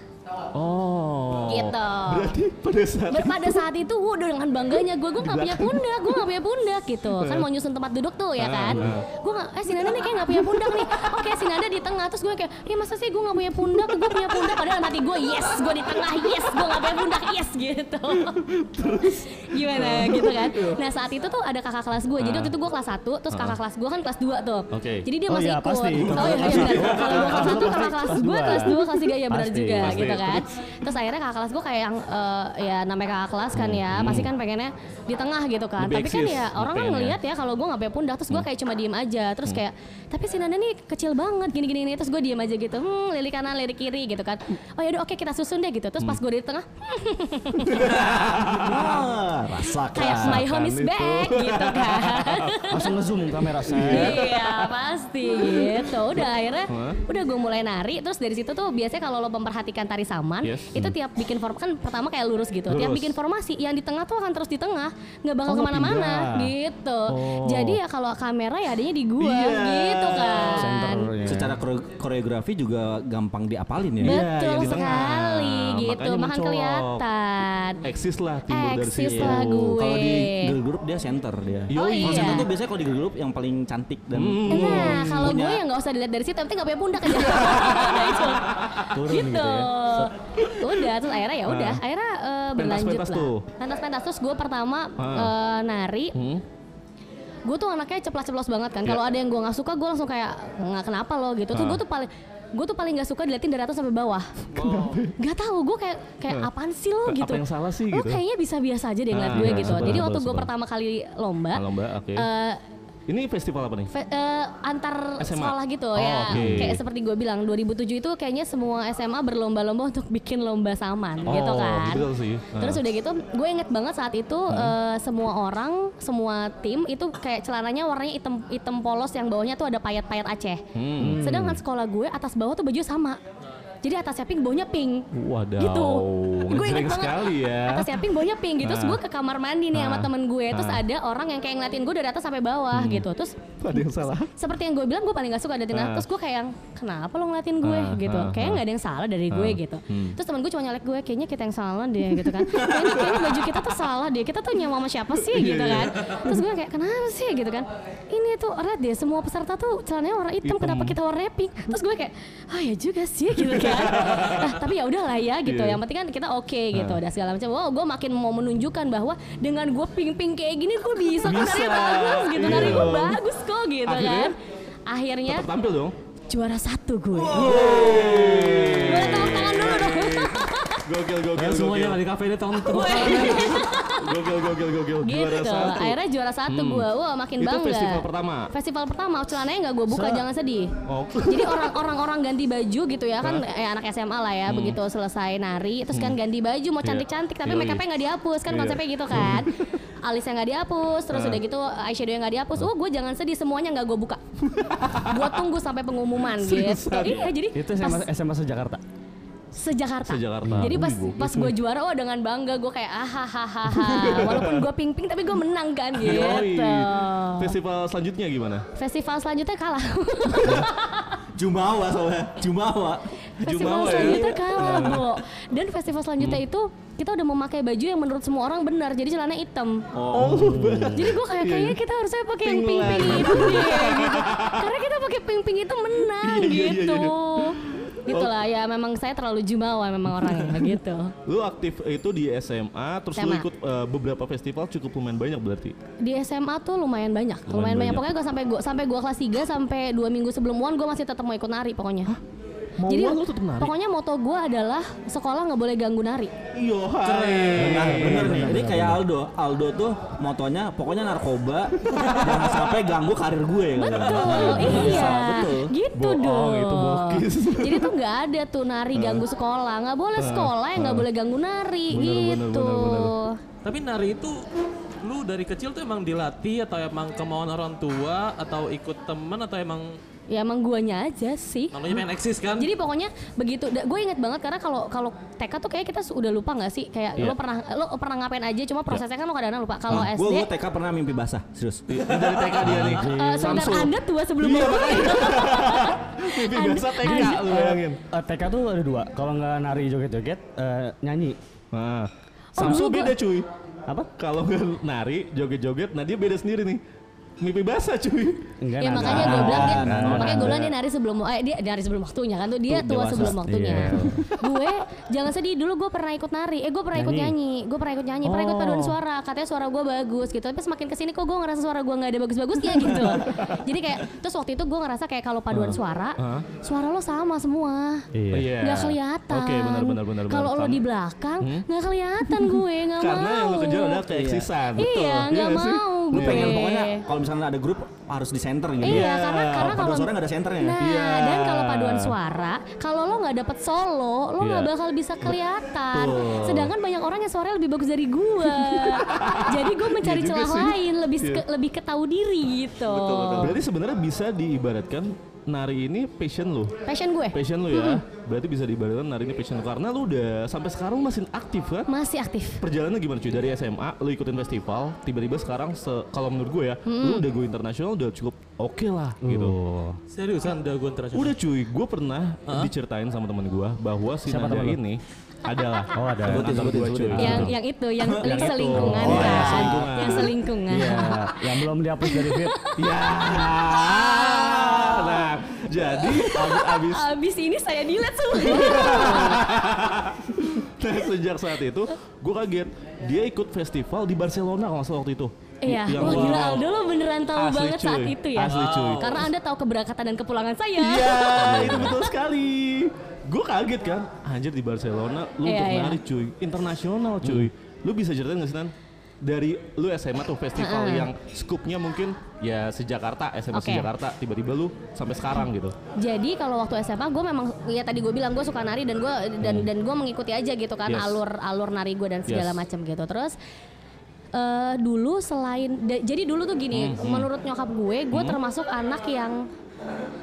Hmm. Oh. gitu Berarti pada saat Ber- pada saat itu waduh dengan bangganya gue gue nggak punya pundak gue nggak punya pundak gitu kan mau nyusun tempat duduk tuh ya kan gue nggak eh si Nanda nih kayak nggak punya pundak nih oke si Nanda di tengah terus gue kayak ya masa sih gue nggak punya pundak gue punya pundak padahal dalam hati gue yes gue di tengah yes gue nggak punya pundak yes gitu gimana gitu kan nah saat itu tuh ada kakak kelas gue jadi waktu itu gue kelas 1 terus kakak kelas gue kan kelas 2 tuh Oke. jadi dia Oh masih iya, ikut pasti. oh iya, iya benar kalau gue kelas 1 kakak kelas Kelas gue dua. kelas 2 kelas 3 ya benar Pasti, juga pasti. gitu kan terus akhirnya kakak kelas gue kayak yang eh, ya namanya kakak kelas kan ya Hmm. pasti kan pengennya di tengah gitu kan Lebih tapi kan eksis ya orang kan pengennya. Hmm. ngelihat ya kalau gue nggak punya pundak terus gue kayak cuma diem aja terus kayak tapi si Nanda nih kecil banget gini gini, gini. terus gue diem aja gitu hmm, lirik kanan lirik kiri gitu kan oh yaudah oke kita susun deh gitu terus Hmm. pas gue di tengah Ah, rasakan. kayak my home is itu. back gitu kan Langsung ngezoom kamera saya. iya pasti gitu udah akhirnya udah gue mulai nari terus dari situ tuh biasanya kalau lo memperhatikan tari saman Yes. Hmm. itu tiap bikin form kan pertama kayak lurus gitu tiap Lurus. bikin formasi yang di tengah tuh akan terus di tengah nggak bakal Oh, nggak kemana-mana pindah. gitu Oh. jadi ya kalau kamera ya adanya di gua Iya. gitu kan Centernya. Secara kore- koreografi juga gampang diapalin ya. betul Iya, yang di tengah. sekali gitu Makanya makan mencolok. kelihatan eksis lah timbul dari Eksis situ. lah gue. Gitu. Kalau di girl group dia center dia. Oh Yoi. iya. Kalau center tuh biasanya kalau di girl group yang paling cantik dan Hmm. Iya, Nah, kalau punya- gue yang nggak usah dilihat dari situ, tapi nggak punya pundak aja. Udah itu. Turun gitu. gitu ya. Udah, terus akhirnya ya udah, akhirnya eh, berlanjut Ah. pentas tuh. Ah. lah. Pentas-pentas terus gue pertama eh, nari. Hmm. Gue tuh anaknya ceplas-ceplos banget kan. Ya. Kalau ada yang gue nggak suka, gue langsung kayak nggak kenapa lo gitu. Terus gue Ah. tuh paling gue tuh paling nggak suka diliatin dari atas sampai bawah. Gak tahu gue kayak kayak apaan sih Ah. lo Apa gitu. yang salah sih Lo gitu? kayaknya bisa biasa aja deh ngeliat Ah, gue iya, gitu. sebel, Jadi sebel, waktu gue sebel. pertama kali lomba, Kalau mbak, oke. eh, Ini festival apa nih? Fe- eh, antar SMA. sekolah gitu Oh, ya oke. kayak seperti gue bilang 2007 itu kayaknya semua SMA berlomba-lomba untuk bikin lomba saman gitu Oh, kan betul sih. Ah. terus udah gitu gue inget banget saat itu Hmm. eh, semua orang semua tim itu kayak celananya warnanya hitam hitam polos yang bawahnya tuh ada payet-payet Aceh Hmm. sedangkan sekolah gue atas bawah tuh baju sama jadi atasnya pink bawahnya pink Wadaw, gitu gue ngejreng inget banget sekali ya. atasnya pink bawahnya pink gitu Nah. terus gue ke kamar mandi nih sama Ah. temen gue terus ada orang yang kayak ngeliatin gue dari atas sampai bawah Hmm. gitu terus Ada yang salah. seperti yang gue bilang gue paling gak suka ngeliatin Ah. terus gue kayak yang, kenapa lo ngeliatin gue Ah, gitu ah, kayaknya ah. nggak ada yang salah dari gue Ah, gitu hmm. terus temen gue cuma nyalek gue kayaknya kita yang salah deh gitu kan kayaknya, kayaknya baju kita tuh salah deh kita tuh nyawa sama siapa sih Iya, gitu kan terus gue kayak kenapa sih gitu kan ini tuh red deh semua peserta tuh celananya warna hitam, Hitam. kenapa kita warna pink terus gue kayak oh ya juga sih gitu kan nah, tapi ya udahlah ya gitu Iya. Ah. yang penting kan kita oke gitu dan segala macam wow gue makin mau menunjukkan bahwa dengan gue pink pink kayak gini gue bisa kok Bisa. nari bagus gitu Iya nari gue dong. bagus kok gitu Akhirnya? kan akhirnya ya. Tetap tampil dong. juara satu gue boleh tepuk tangan dulu dong Gokil, gokil, Dan semuanya gokil. nggak di kafe ini tolong tepuk Weh. tangan. Gokil, gokil, gokil. Juara gitu satu. Hmm. akhirnya ya? juara satu gue wah makin Itu bangga festival pertama? festival pertama celananya nggak gue buka Se- jangan sedih Oh. Jadi orang- orang-orang ganti baju gitu ya kan eh, anak SMA lah ya Hmm. begitu selesai nari terus kan ganti baju mau cantik-cantik tapi Iya. Yoi. make upnya nggak dihapus Iya. kan Nah. konsepnya gitu kan alisnya nggak dihapus terus udah gitu eyeshadow nggak dihapus oh gue jangan sedih semuanya nggak gue buka gue tunggu sampai pengumuman gitu iya jadi Itu pas SMA, SMA sejakarta. sejakarta Se-Jakarta. jadi pas Wih, pas gue juara oh dengan bangga gue kayak ah ha, ha, ha, ha." walaupun gue ping ping tapi gue menang kan gitu Yoi. Festival selanjutnya gimana? festival selanjutnya kalah Jumawa soalnya. Jumawa. Festival Jumawa ya? selanjutnya kalah bro. Dan festival selanjutnya itu kita udah memakai baju yang menurut semua orang benar. Jadi celana hitam. Oh, Jadi gue Iya. kayak kayaknya kita harusnya pakai yang pink pink itu deh, gitu. Karena kita pakai pink pink itu menang Iya, iya, iya, gitu. iya. Gitu lah ya memang saya terlalu jumawa memang orangnya gitu. lu aktif itu di SMA, terus lu SMA. ikut eh, beberapa festival cukup lumayan banyak berarti. Di SMA tuh lumayan banyak, lumayan, banyak. banyak. Pokoknya gue sampai gua sampai gua kelas 3 sampai dua minggu sebelum UAN gue masih tetap mau ikut nari pokoknya. Mau Jadi lu tetap nari. pokoknya moto gue adalah sekolah nggak boleh ganggu nari. Iya, keren. Nah, bener nih. Jadi kayak Aldo, Aldo tuh motonya pokoknya narkoba jangan sampai ganggu karir gue. gitu. Nah, Betul, iya. betul. Gitu Bohong, dong. itu bokis. Jadi tuh nggak ada tuh nari ganggu sekolah, nggak boleh sekolah yang nggak boleh ganggu nari Bener, bener, gitu. bener, Tapi nari itu lu dari kecil tuh emang dilatih atau emang kemauan orang tua atau ikut temen atau emang Ya emang guanya aja sih. namanya pengen eksis kan? Jadi pokoknya begitu, gue inget banget karena kalau kalau TK tuh kayak kita udah lupa nggak sih kayak Iya. lo pernah lo pernah ngapain aja, cuma prosesnya kan lo kadang-kadang lupa. Kalau SD, Gue gue TK pernah mimpi basah, serius. Iya. Dari TK dia nih. eh, sebentar anda tua sebelum Iya. gue. Mimpi Anda- biasa TK Anda- lu bayangin. Eh, TK tuh ada dua. Kalau nggak nari joget-joget, eh, nyanyi. Nah, Oh, Samsul dulu gua- beda cuy. Apa? Kalau nggak nari, joget-joget, nah dia beda sendiri nih. Mimpi basah cuy. Enggak Ya nari. makanya gue bilang dia, Iya, nah, nah, makanya gue nah. bilang dia nari sebelum eh dia nari sebelum waktunya kan tuh dia Tuh, tua dewasa. sebelum waktunya. Iya. gue jangan sedih dulu gue pernah ikut nari, eh gue pernah ikut Nyanyi. nyanyi, gue pernah ikut nyanyi, pernah ikut Oh. paduan suara, katanya suara gue bagus gitu. Tapi semakin kesini kok gue ngerasa suara gue nggak ada bagus-bagusnya gitu. Jadi kayak terus waktu itu gue ngerasa kayak kalau Ah. paduan suara, suara lo sama semua. Oh, Iya. Nggak kelihatan. Oke, benar benar benar. benar. Kalau lo Sama. di belakang nggak kelihatan gue nggak mau. karena yang lo kejar adalah keeksisan. Iya, nggak nggak sih? mau Lu gue. pengen pokoknya kalau misalnya ada grup harus di center gitu. Iya, karena karena Kalau kalau suara nggak ada senternya. Nah, Iya. dan kalau paduan suara, kalau lo nggak dapet solo, lo nggak Iya. bakal bisa kelihatan. Sedangkan banyak orang yang suaranya lebih bagus dari gua. Jadi gua mencari Iya juga celah sih. lain, lebih Iya. ke- lebih ketahu diri gitu. Berarti sebenarnya bisa diibaratkan nari ini passion lo. Passion gue Passion lo ya. Hmm. Berarti bisa diibaratkan nari ini passion lo karena lo udah sampai sekarang masih aktif kan? masih aktif. Perjalanannya gimana cuy dari SMA lo ikutin festival, tiba-tiba sekarang se- kalau menurut gue ya, lo Hmm. udah go internasional udah cukup oke lah Oh. gitu. Seriusan udah gue internasional. Udah cuy, gue pernah diceritain sama teman gue bahwa si Siapa Nadia temen lu? ini adalah Oh, ada. antar Sebutin, gua, sebutin, cuy. sebutin. Yang yang itu, yang Yang itu. selingkungan Oh, kan. yang selingkungan. Yang selingkungan. Iya, yang belum dihapus dari Iya. feed. Ya. Nah, jadi abis, abis Abis ini saya delete semua. nah, sejak saat itu gue kaget dia ikut festival di Barcelona kalau nggak salah waktu itu. Iya, Yang wah gila wow. Aldo lo beneran tahu Ya Asli, banget saat cuy. itu ya. Asli, cuy. Karena Anda tahu keberangkatan dan kepulangan saya. Iya, itu betul sekali. Gue kaget kan, anjir di Barcelona lu Iya, untuk iya. nari cuy, internasional cuy. Lu bisa ceritain nggak sih Nan? Dari lu SMA tuh festival Heeh. yang skupnya mungkin ya sejakarta, SMA Oke. sejakarta, tiba-tiba lu sampai sekarang gitu. Jadi kalau waktu SMA gue memang ya tadi gue bilang gue suka nari dan gue dan dan gue mengikuti aja gitu kan Hmm. Yes. alur alur nari gue dan Yes. segala macam gitu. Terus eh dulu selain da- jadi dulu tuh Hmm, gini, menurut nyokap gue, gue termasuk anak yang